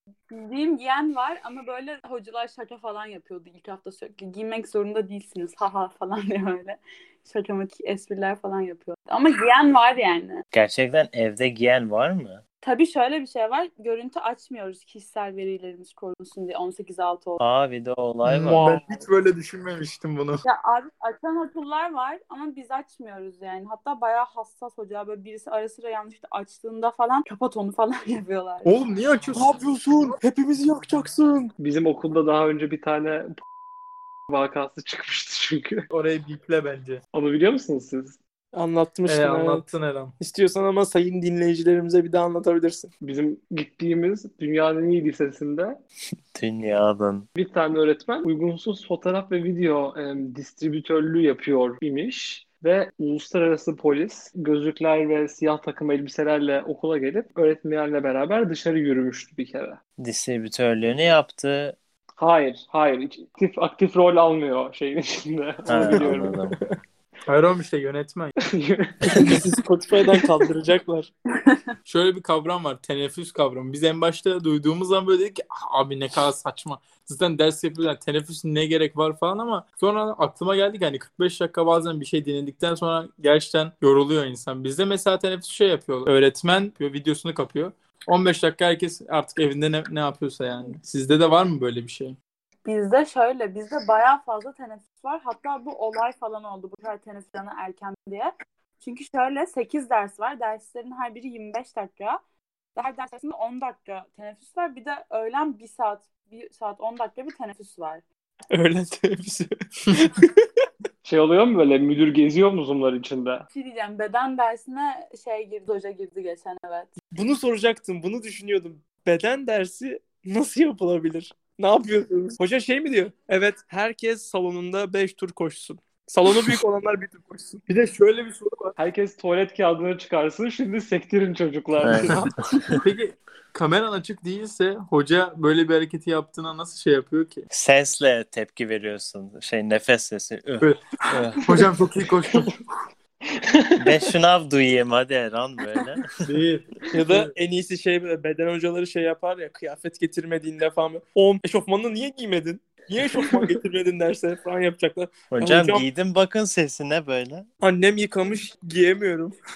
Bildiğim giyen var ama böyle hocalar şaka falan yapıyordu ilk hafta sürekli. Giymek zorunda değilsiniz haha falan diye böyle. Şakamatik espriler falan yapıyor. Ama giyen var yani. Gerçekten evde giyen var mı? Tabii şöyle bir şey var. Görüntü açmıyoruz kişisel verilerimiz korunsun diye 18 6 oldu. Aa bir de olay var. Muah. Ben hiç böyle düşünmemiştim bunu. Ya abi açan okullar var ama biz açmıyoruz yani. Hatta bayağı hassas hoca böyle birisi ara sıra yanlışlıkla açtığında falan kapat onu falan yapıyorlar. Oğlum niye açıyorsun? Ne yapıyorsun? Hepimizi yakacaksın. Bizim okulda daha önce bir tane vakası çıkmıştı çünkü. Orayı biple bence. Onu biliyor musunuz siz? Anlatmıştın. Ee, evet. anlattın Eren. İstiyorsan ama sayın dinleyicilerimize bir daha anlatabilirsin. Bizim gittiğimiz dünyanın en iyi lisesinde Dünyadan. Bir tane öğretmen uygunsuz fotoğraf ve video e, distribütörlüğü yapıyor imiş ve uluslararası polis gözlükler ve siyah takım elbiselerle okula gelip öğretmenlerle beraber dışarı yürümüştü bir kere. Distribütörlüğünü yaptı. Hayır, hayır. Hiç aktif, aktif rol almıyor şeyin içinde. Ha, Onu biliyorum. anladım. Hayır oğlum işte yönetmen. Bizi Spotify'dan kaldıracaklar. Şöyle bir kavram var. Teneffüs kavramı. Biz en başta duyduğumuz zaman böyle dedik ki "Ah, abi ne kadar saçma. Zaten ders yapıyorlar. Teneffüsün ne gerek var falan ama sonra aklıma geldi ki hani 45 dakika bazen bir şey dinledikten sonra gerçekten yoruluyor insan. Bizde mesela teneffüs şey yapıyor. Öğretmen yapıyor, videosunu kapıyor. 15 dakika herkes artık evinde ne, ne yapıyorsa yani. Sizde de var mı böyle bir şey? Bizde şöyle, bizde bayağı fazla teneffüs var. Hatta bu olay falan oldu. Bu kadar teneffüs planı erken diye. Çünkü şöyle 8 ders var. Derslerin her biri 25 dakika. Her ders arasında 10 dakika teneffüs var. Bir de öğlen 1 saat, 1 saat 10 dakika bir teneffüs var. Öyle tepsi. Şey oluyor mu böyle müdür geziyor mu Zoom'lar içinde? Bir şey diyeceğim, beden dersine şey girdi, hoca girdi geçen evet. Bunu soracaktım. Bunu düşünüyordum. Beden dersi nasıl yapılabilir? Ne yapıyorsunuz? Hoca şey mi diyor? Evet herkes salonunda 5 tur koşsun. Salonu büyük olanlar bir tur koşsun. Bir de şöyle bir soru var. Herkes tuvalet kağıdını çıkarsın şimdi sektirin çocuklar. Evet. Peki kameran açık değilse hoca böyle bir hareketi yaptığına nasıl şey yapıyor ki? Sesle tepki veriyorsun. Şey nefes sesi. Üh, Evet. üh. Hocam çok iyi koştum. Ben şınav duyayım hadi Erhan böyle. Değil. Ya da en iyisi şey böyle beden hocaları şey yapar ya kıyafet getirmediğinde falan. Oğlum eşofmanını niye giymedin? Niye eşofman getirmedin derse falan yapacaklar. Hocam Hocam- giydim bakın sesine böyle. Annem yıkamış giyemiyorum.